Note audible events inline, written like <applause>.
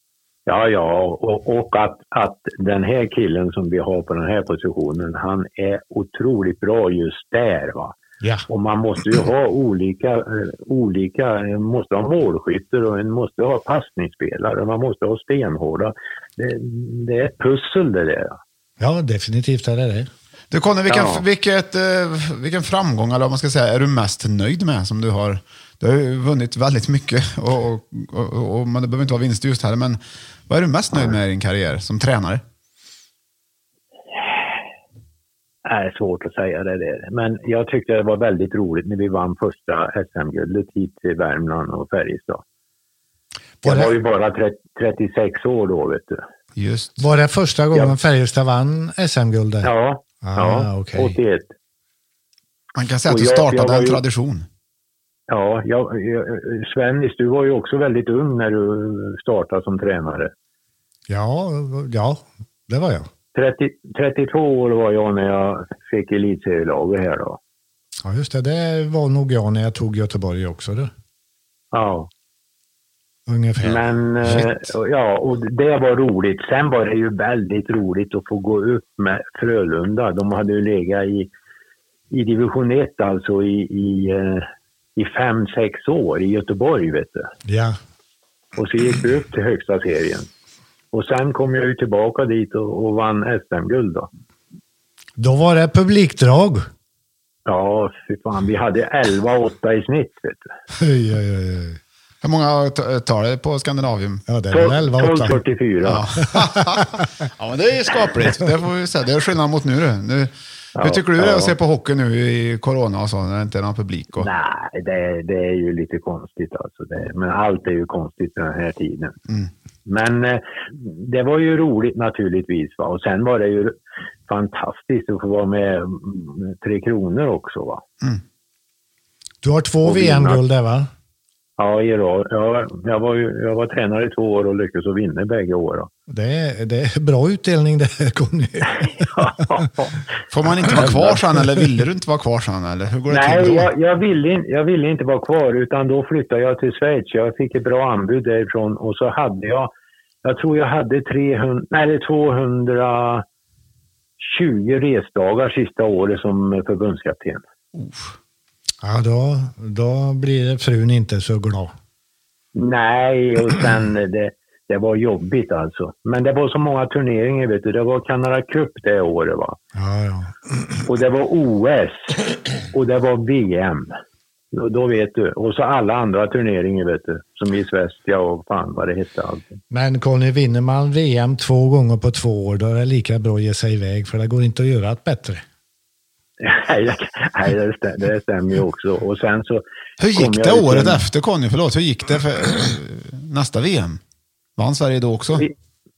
Ja, ja, och, och att, att den här killen som vi har på den här positionen, han är otroligt bra just där. Va? Ja. Och man måste ju ha olika, eh, olika eh, måste ha målskyttar och en måste ha passningsspelare, man måste ha stenhårda. Det, det är ett pussel det där. Ja, definitivt är det det. Du Conny, vilken, Ja. vilket, eh, vilken framgång, eller vad man ska säga, är du mest nöjd med som du har? Du har ju vunnit väldigt mycket, och, och, och, och, men det behöver inte vara vinst just här, men vad är du mest nöjd med i din karriär som tränare? Det är svårt att säga det där. Men jag tyckte det var väldigt roligt när vi vann första SM-guldet hit till Värmland och Färjestad. Jag Var det- var ju bara 30, 36 år då, vet du. Just. Var det första gången Ja. Färjestad vann SM-guld där? Ja, Ah, ja okej. 81. Man kan säga att du jag- startade jag en ju- tradition. Ja, jag, jag, Svennis, du var ju också väldigt ung när du startade som tränare. Ja, ja, det var jag. 30, 32 år var jag när jag fick elitserielaget här då. Ja, just det. Det var nog jag när jag tog Göteborg också. Du. Ja, ungefär. Men eh, Shit. ja, och det var roligt. Sen var det ju väldigt roligt att få gå upp med Frölunda. De hade ju legat i, i division 1 alltså i, i, eh, i fem, sex år i Göteborg vet du. Ja. Och så gick vi upp till högsta serien. Och sen kom jag ju tillbaka dit och, och vann SM-guld då. Då var det publikdrag. Ja, fy fan. Vi hade 11-8 i snitt vet du. <laughs> Oj, oj, oj. Hur många tar det på Skandinavium? Ja, det är väl 11 8. 12-44. Ja. <laughs> ja, men det är skapligt. Det får vi säga. Det är skillnad mot nu. du. nu hur tycker du det är att se på hockey nu i corona och så, när det inte är någon publik? Och... Nej, det, det är ju lite konstigt alltså. Det, men allt är ju konstigt den här tiden. Men eh, det var ju roligt naturligtvis. Va? Och sen var det ju fantastiskt att få vara med mm, Tre Kronor också. Va? Du har två. VM-guld där va? Ja, i rad. ja, jag, var ju, jag var tränare i två år och lyckades att vinna bägge åren. Det är, det är bra utdelning det <laughs> Conny. <laughs> Får man inte vara kvar sen eller ville du inte vara kvar sen? Eller hur går det till Nej, då? jag, jag, ville, jag ville inte vara kvar utan då flyttade jag till Schweiz. Jag fick ett bra anbud därifrån och så hade jag, jag tror jag hade 300, nej, 220 resdagar sista året som förbundskapten. Ja, då, då blir frun inte så glad. Nej, och sen det, det var jobbigt alltså. Men det var så många turneringar, vet du. Det var Canada Cup det året va. Ja, ja. Och det var OS och det var VM. Då, då vet du. Och så alla andra turneringar vet du. Som i Svästia och fan vad det hette allting. Men Conny, vinner man VM två gånger på två år, då är det lika bra att ge sig iväg, för det går inte att göra ett bättre. Nej, nej det, stämmer, det stämmer ju också. Och sen så... Hur gick det året en- efter Conny? Förlåt, hur gick det för nästa VM? Vann Sverige då också? Vi-